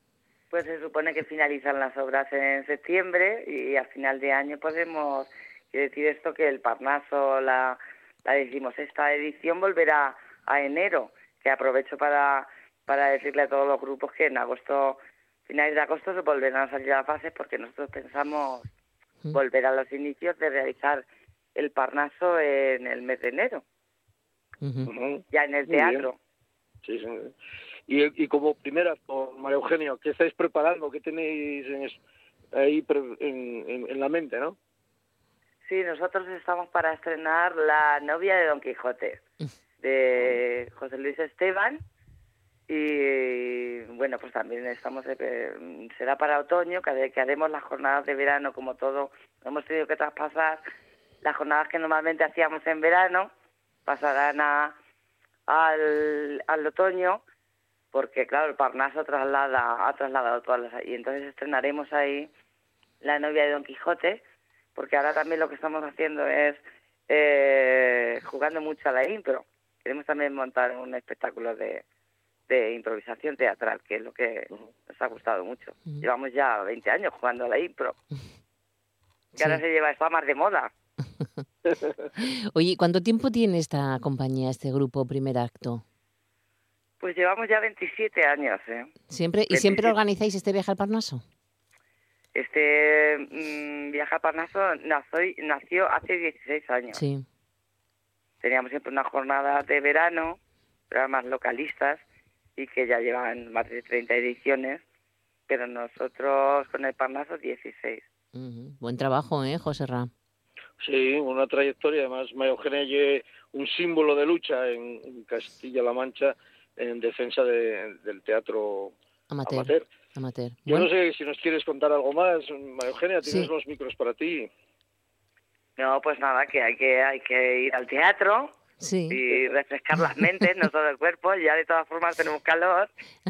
Pues se supone que finalizan las obras en septiembre y a final de año podemos quiere decir esto que el Parnaso, la, la decimosexta edición volverá a enero, que aprovecho para, para decirle a todos los grupos que en agosto, finales de agosto se volverán a salir a fases porque nosotros pensamos Mm. volver a los inicios de realizar el Parnaso en el mes de enero, ya en el Muy bien. teatro. Sí, sí. Y, y como primera, María Eugenio, ¿qué estáis preparando? ¿Qué tenéis en ahí en, la mente, no? Sí, nosotros estamos para estrenar La novia de Don Quijote, de José Luis Esteban. Y bueno, pues también estamos, eh, será para otoño, que, que haremos las jornadas de verano como todo. Hemos tenido que traspasar las jornadas que normalmente hacíamos en verano, pasarán a, al otoño, porque claro, el Parnaso traslada, ha trasladado todas las... Y entonces estrenaremos ahí La novia de Don Quijote, porque ahora también lo que estamos haciendo es eh, jugando mucho a la impro. Queremos también montar un espectáculo de, de improvisación teatral, que es lo que nos ha gustado mucho. Llevamos ya 20 años jugando a la impro. Que Sí. ahora se lleva, está más de moda. Oye, ¿cuánto tiempo tiene esta compañía, este grupo Primer Acto? Pues llevamos ya 27 años, ¿eh? ¿Siempre, ¿Y siempre 27. organizáis este viaje al Parnaso? Este mm, Viaja Parnaso nació, nació hace 16 años. Sí. Teníamos siempre una jornada de verano, programas localistas, y que ya llevan más de 30 ediciones, pero nosotros con el Parnaso 16. Ujú. Buen trabajo, ¿eh, José Ra? Sí, una trayectoria. Además, María Eugenia es un símbolo de lucha en, en Castilla-La Mancha en defensa de- del teatro Amateur. amateur. Amateur. Yo Bueno, no sé si nos quieres contar algo más, María Eugenia, tienes Sí. los micros para ti. No, pues nada, que hay que hay que ir al teatro sí. y refrescar las mentes, no todo el cuerpo. Ya de todas formas tenemos calor.